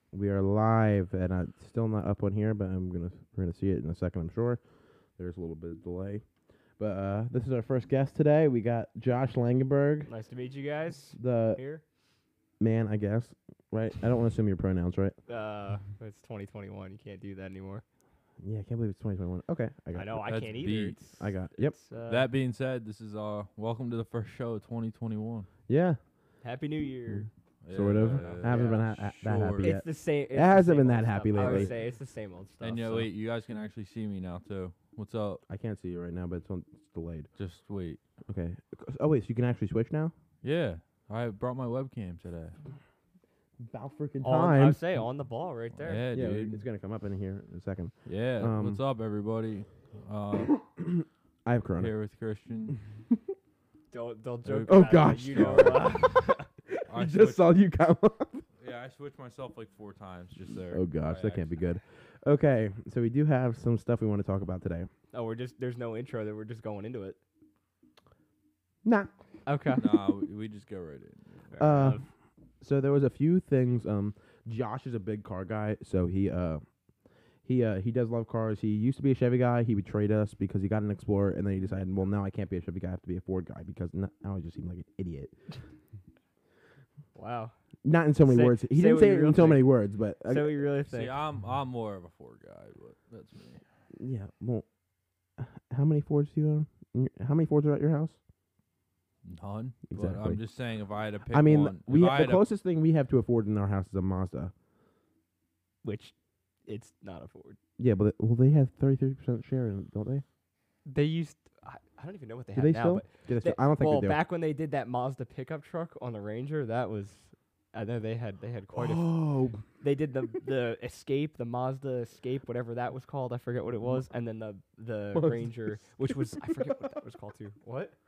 we are live, and i still not up on here, but I'm gonna we're gonna see it in a second, I'm sure. There's a little bit of delay, but uh, this is our first guest today. We got Josh Langenberg, Nice to meet you guys the here. man, I guess. Right? I don't want to assume your pronouns, right? Uh, it's 2021. You can't do that anymore. Yeah, I can't believe it's 2021. Okay, I got. I know. I That's can't either. beat. I got. Yep. It's, uh, that being said, this is uh welcome to the first show of 2021. Yeah. uh, Happy New Year. Sort of. I haven't been yeah, ha- ha- that happy sure. yet. It's the same. It's It the hasn't same been old that stuff. happy I lately. would say it's the same old stuff. And yeah, so. wait, you guys can actually see me now too. What's up? I can't see you right now, but it's, on, it's delayed. Just wait. Okay. Oh wait, so you can actually switch now? Yeah, I brought my webcam today. About freaking On, I time. would say on the ball right there. Yeah, Yeah, dude. it's gonna come up in here in a second. yeah. Um, what's up, everybody? Uh, I have Corona. here with Christian. Don't don't joke. Oh, about gosh. It, you know, Uh, uh, I I just switched- saw you come up. yeah, I switched myself like four times just there. Oh gosh, by that can't be accident. good. Okay, so we do have some stuff we want to talk about today. oh, we're just there's no intro. That we're just going into it. Nah. Okay. nah, we, we just go right in. Uh, so there was a few things. Um, Josh is a big car guy, so he uh, he uh, he does love cars. He used to be a Chevy guy. He betrayed us because he got an Explorer, and then he decided, well, now I can't be a Chevy guy. I have to be a Ford guy because n- now I just seem like an idiot. wow. Not in so many Say- words. He say didn't what say you it in really so many think. words, but uh, so we really See, think. I'm I'm more of a four guy, but that's me. yeah. Well, how many Fords do you own? In your- How many Fords are at your house? None. But Exactly. I'm just saying, if I had to pick I mean, one, we if ha- I the had to- closest thing we have to a Ford in our house is a Mazda. which it's not a Ford. Yeah, but well, they have thirty three percent share in it, don't they? They used. I, I don't even know what they Do have they now. still? But Do they They- still? I don't think well, they do. back when they did that Mazda pickup truck on the Ranger, that was I know they had they had quite a. oh, They did the the Escape, the Mazda Escape, whatever that was called. I forget what it was, and then the the Mazda Ranger, which was I forget what that was called too. What?